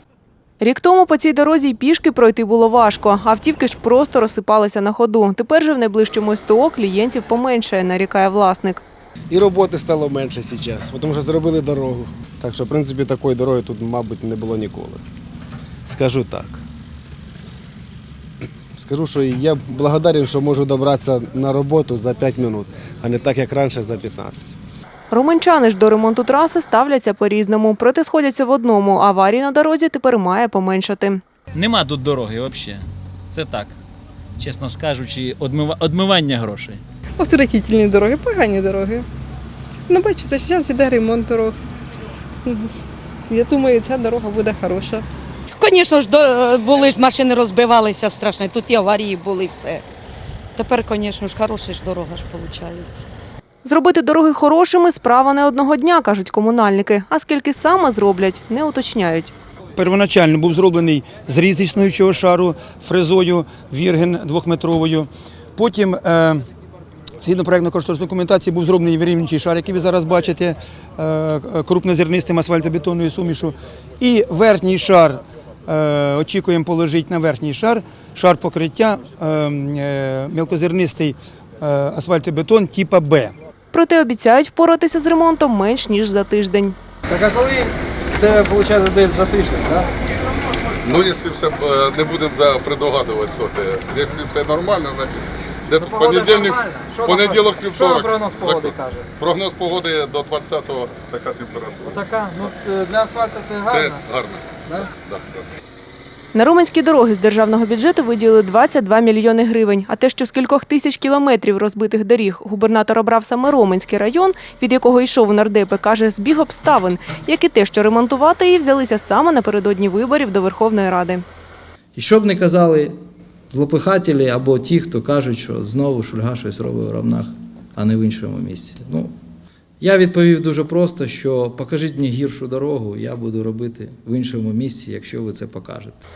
Рік тому по цій дорозі й пішки пройти було важко. Автівки ж просто розсипалися на ходу. Тепер же в найближчому СТО клієнтів поменшає, нарікає власник. І роботи стало менше зараз, тому що зробили дорогу. Так що, в принципі, такої дороги тут, мабуть, не було ніколи. Скажу так. Скажу, що я благодарен, що можу добратися на роботу за 5 минут, а не так, як раніше, за 15. Роменчани ж до ремонту траси ставляться по-різному. Проте сходяться в одному. Аварій на дорозі тепер має поменшати. Нема тут дороги взагалі. Це так. Чесно скажучи, одмивання грошей. Отвратительні дороги, погані дороги. Ну, бачите, зараз іде ремонт дорог. Я думаю, ця дорога буде хороша. Звісно ж, були ж машини розбивалися страшно, тут і аварії були все. Тепер, звісно ж, хороша ж дорога ж виходить. Зробити дороги хорошими справа не одного дня, кажуть комунальники. А скільки саме зроблять, не уточняють. Первоначально був зроблений зріз існуючого шару фрезою Вірген двохметровою. Потім, е, згідно проєктно-кошторисної документації, був зроблений вирівнюючий шар, який ви зараз бачите, е, крупнозернистим асфальтобетонною сумішу. І верхній шар е, очікуємо положити на верхній шар, шар покриття е, е, мілкозернистий асфальтобетон типа Б. Проте обіцяють впоратися з ремонтом менш ніж за тиждень. Так а коли це виходить десь за тиждень, так? Ну, якщо все е, не будемо предугадувати, то. Якщо все нормально, значить де Ну, понедільник, понеділок, вівторок. що прогноз погоди каже? Прогноз погоди до 20-го така температура. Така, ну е, для асфальту це Це гарно. гарно. Да? Да, да. На Роменські дороги з державного бюджету виділили 22 мільйони гривень. А те, що з кількох тисяч кілометрів розбитих доріг губернатор обрав саме Роменський район, від якого йшов у нардепи, каже, збіг обставин, як і те, що ремонтувати її взялися саме напередодні виборів до Верховної Ради. І що б не казали злопихателі або ті, хто кажуть, що знову Шульга щось робить у равнах, а не в іншому місці. Ну, я відповів дуже просто, що покажіть мені гіршу дорогу, я буду робити в іншому місці, якщо ви це покажете.